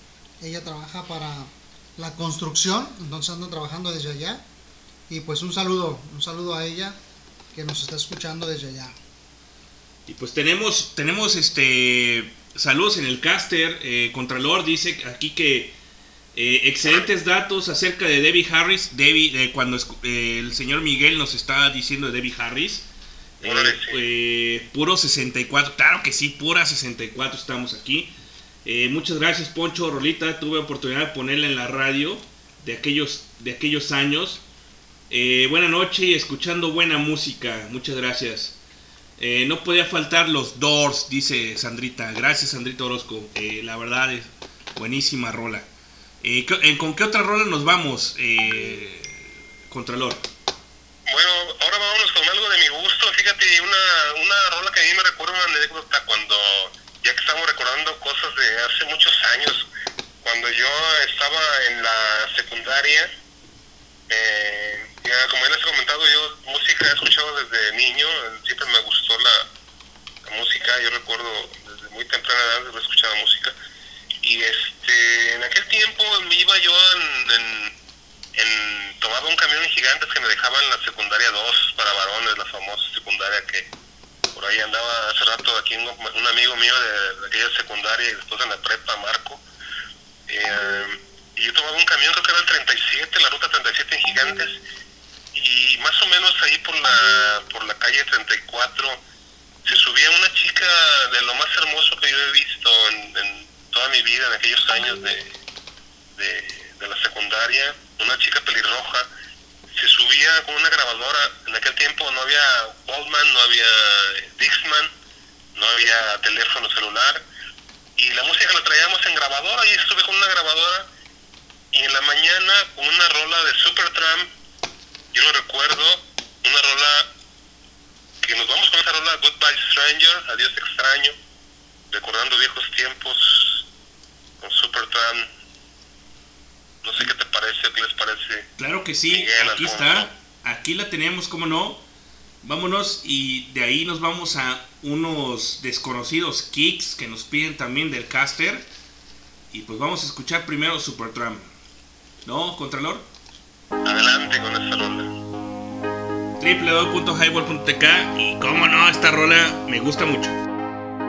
Ella trabaja para la construcción, entonces anda trabajando desde allá. Y pues un saludo, un saludo a ella que nos está escuchando desde allá. Y pues tenemos, tenemos este saludos en el caster. eh, Contralor dice aquí que eh, excelentes datos acerca de Debbie Harris. Debbie, eh, cuando eh, el señor Miguel nos está diciendo de Debbie Harris. eh, puro 64, claro que sí, pura 64 estamos aquí. Muchas gracias Poncho Rolita, tuve oportunidad de ponerla en la radio de aquellos, de aquellos años. Buena noche y escuchando buena música, muchas gracias. Eh, no podía faltar los Doors, dice Sandrita. Gracias, Sandrita Orozco. Eh, la verdad es buenísima rola. Eh, ¿Con qué otra rola nos vamos, eh, Contralor? Bueno, ahora vámonos con algo de mi gusto. Fíjate, una, una rola que a mí me recuerda una anécdota cuando, ya que estamos recordando cosas de hace muchos años, cuando yo estaba en la secundaria, eh, ya como ya les he comentado, yo música he escuchado desde niño, siempre me gustó la, música, yo recuerdo desde muy temprana edad he escuchado música gigantes que me dejaban la secundaria 2 para varones, la famosa secundaria que por ahí andaba hace rato aquí un, un amigo mío de, aquella secundaria y después en la prepa, Marco. Eh, y yo tomaba un camión, creo que era el 37, la ruta 37 en Gigantes, y más o menos ahí por la, por la calle 34 se subía una chica de lo más hermoso que yo he visto en, en toda mi vida, en aquellos años de, de la secundaria, una chica pelirroja, subía con una grabadora, en aquel tiempo no había Walkman, no había Dixman, no había teléfono celular, y la música la traíamos en grabadora, y estuve con una grabadora, y en la mañana con una rola de Supertramp, yo lo recuerdo, una rola que nos vamos con esa rola Goodbye Stranger, Adiós extraño, recordando viejos tiempos con Supertramp. No sé qué te parece, qué les parece. Claro que sí, Miguel aquí Alfonso. está. Aquí la tenemos, ¿cómo no? Vámonos y de ahí nos vamos a unos desconocidos kicks que nos piden también del caster. Y pues vamos a escuchar primero Supertramp. ¿No, Contralor? Adelante con esa rola. www.highball.tk y cómo no, esta rola me gusta mucho.